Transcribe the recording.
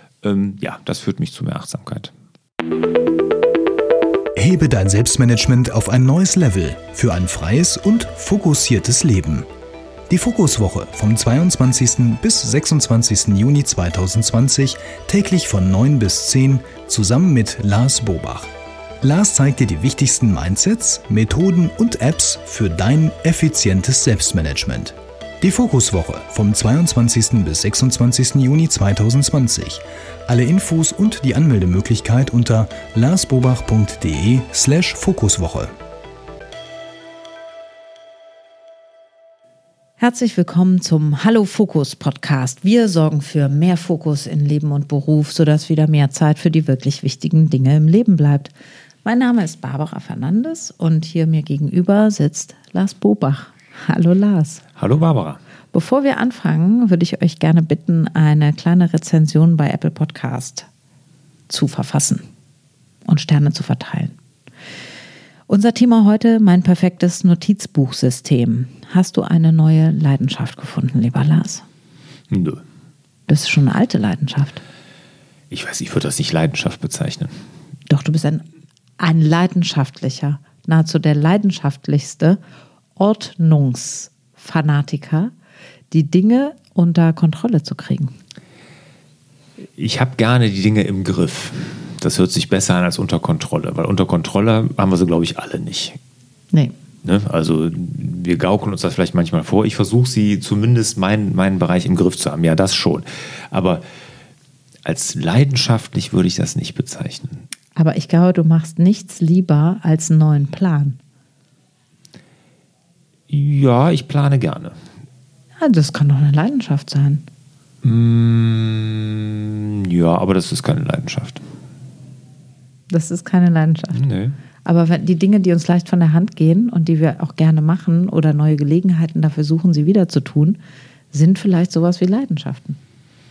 Ähm, ja, das führt mich zu mehr Achtsamkeit. Hebe dein Selbstmanagement auf ein neues Level für ein freies und fokussiertes Leben. Die Fokuswoche vom 22. bis 26. Juni 2020 täglich von 9 bis 10 zusammen mit Lars Bobach. Lars zeigt dir die wichtigsten Mindsets, Methoden und Apps für dein effizientes Selbstmanagement. Die Fokuswoche vom 22. bis 26. Juni 2020. Alle Infos und die Anmeldemöglichkeit unter larsbobach.de slash Fokuswoche. Herzlich willkommen zum Hallo Fokus Podcast. Wir sorgen für mehr Fokus in Leben und Beruf, sodass wieder mehr Zeit für die wirklich wichtigen Dinge im Leben bleibt. Mein Name ist Barbara Fernandes und hier mir gegenüber sitzt Lars Bobach. Hallo Lars. Hallo Barbara. Bevor wir anfangen, würde ich euch gerne bitten, eine kleine Rezension bei Apple Podcast zu verfassen und Sterne zu verteilen. Unser Thema heute, mein perfektes Notizbuchsystem. Hast du eine neue Leidenschaft gefunden, lieber Lars? Nö. Das ist schon eine alte Leidenschaft. Ich weiß, ich würde das nicht Leidenschaft bezeichnen. Doch, du bist ein, ein leidenschaftlicher, nahezu der leidenschaftlichste Ordnungsfanatiker, die Dinge unter Kontrolle zu kriegen. Ich habe gerne die Dinge im Griff. Das hört sich besser an als unter Kontrolle, weil unter Kontrolle haben wir sie, glaube ich, alle nicht. Nee. Ne? Also wir gaukeln uns das vielleicht manchmal vor. Ich versuche sie zumindest meinen, meinen Bereich im Griff zu haben. Ja, das schon. Aber als leidenschaftlich würde ich das nicht bezeichnen. Aber ich glaube, du machst nichts lieber als einen neuen Plan. Ja, ich plane gerne. Ja, das kann doch eine Leidenschaft sein. Mm, ja, aber das ist keine Leidenschaft. Das ist keine Leidenschaft. Nee. Aber wenn die Dinge, die uns leicht von der Hand gehen und die wir auch gerne machen oder neue Gelegenheiten dafür suchen, sie wieder zu tun, sind vielleicht sowas wie Leidenschaften.